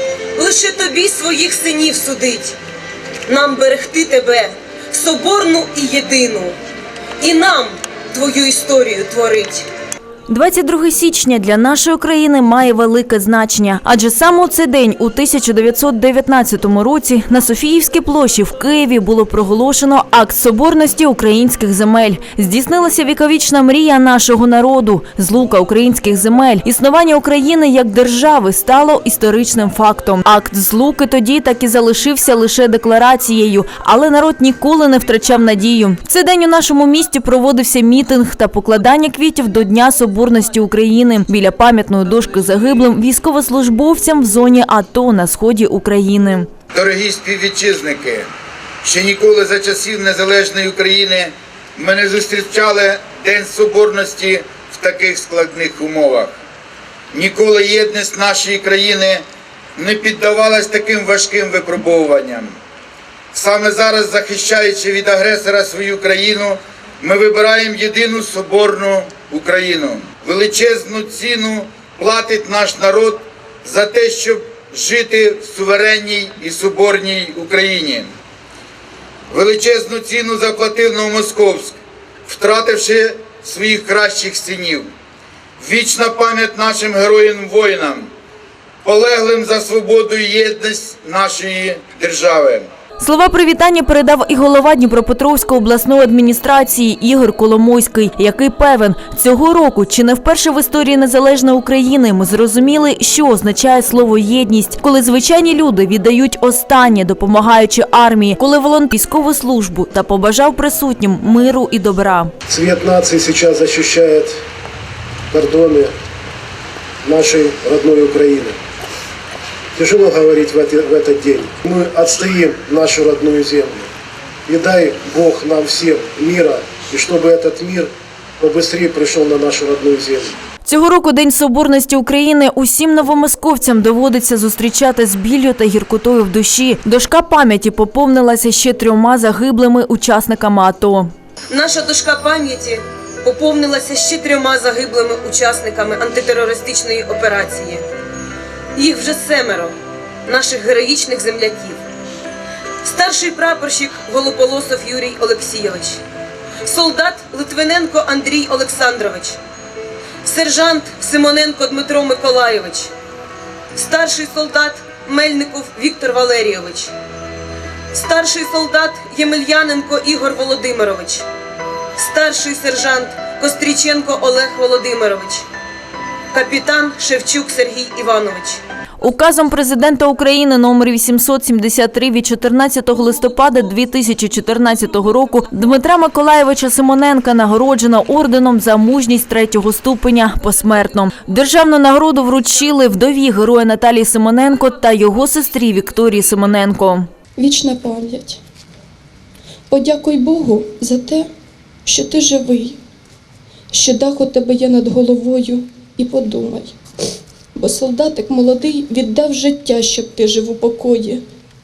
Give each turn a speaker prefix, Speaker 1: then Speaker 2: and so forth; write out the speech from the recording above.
Speaker 1: лише тобі своїх синів судить, нам берегти тебе, соборну і єдину, і нам твою історію творить.
Speaker 2: 22 січня для нашої країни має велике значення, адже саме у цей день у 1919 році на Софіївській площі в Києві було проголошено акт соборності українських земель. Здійснилася віковічна мрія нашого народу, злука українських земель. Існування України як держави стало історичним фактом. Акт злуки тоді так і залишився лише декларацією, але народ ніколи не втрачав надію. В цей день у нашому місті проводився мітинг та покладання квітів до Дня Соборності України біля пам'ятної дошки загиблим військовослужбовцям в зоні АТО на сході України.
Speaker 3: Дорогі співвітчизники, ще ніколи за часів незалежної України ми не зустрічали День Соборності в таких складних умовах. Ніколи єдність нашої країни не піддавалась таким важким випробовуванням. Саме зараз, захищаючи від агресора свою країну, ми вибираємо єдину соборну Україну. Величезну ціну платить наш народ за те, щоб жити в суверенній і соборній Україні. Величезну ціну заплатив Новомосковськ, втративши своїх кращих синів. Вічна пам'ять нашим героям-воїнам, полеглим за свободу і єдність нашої держави.
Speaker 2: Слова привітання передав і голова Дніпропетровської обласної адміністрації Ігор Коломойський, який певен, цього року чи не вперше в історії незалежної України ми зрозуміли, що означає слово єдність, коли звичайні люди віддають останнє, допомагаючи армії, коли військову службу та побажав присутнім миру і добра.
Speaker 4: Цвет нации сейчас защищает кордоны нашей родной Украины. Тяжело говорить в, это, в этот день. Мы отстоим нашу родную землю. И дай Бог нам всем мира, и чтобы этот мир побыстрее пришел на нашу родную землю.
Speaker 2: Цього року День Соборності України усім новомисковцям доводиться зустрічати з біллю та гіркотою в душі. Дошка пам'яті поповнилася ще трьома загиблими учасниками АТО.
Speaker 1: Наша дошка пам'яті поповнилася ще трьома загиблими учасниками антитерористичної операції. Їх вже семеро, наших героїчних земляків. Старший прапорщик Голополосов Юрій Олексійович, солдат Литвиненко Андрій Олександрович, сержант Симоненко Дмитро Миколайович, старший солдат Мельников Віктор Валерійович, старший солдат Ємельяненко Ігор Володимирович, старший сержант Костріченко Олег Володимирович, капітан Шевчук Сергій Іванович.
Speaker 2: Указом президента України номер 873 від 14 листопада 2014 року Дмитра Миколаєвича Симоненка нагороджено орденом за мужність третього ступеня посмертно. Державну нагороду вручили вдові героя Наталії Симоненко та його сестрі Вікторії Симоненко.
Speaker 5: Вічна пам'ять. Подякуй Богу за те, що ти живий, що дах у тебе є над головою, і подумай. Бо солдатик молодий віддав життя, щоб ти жив у покої,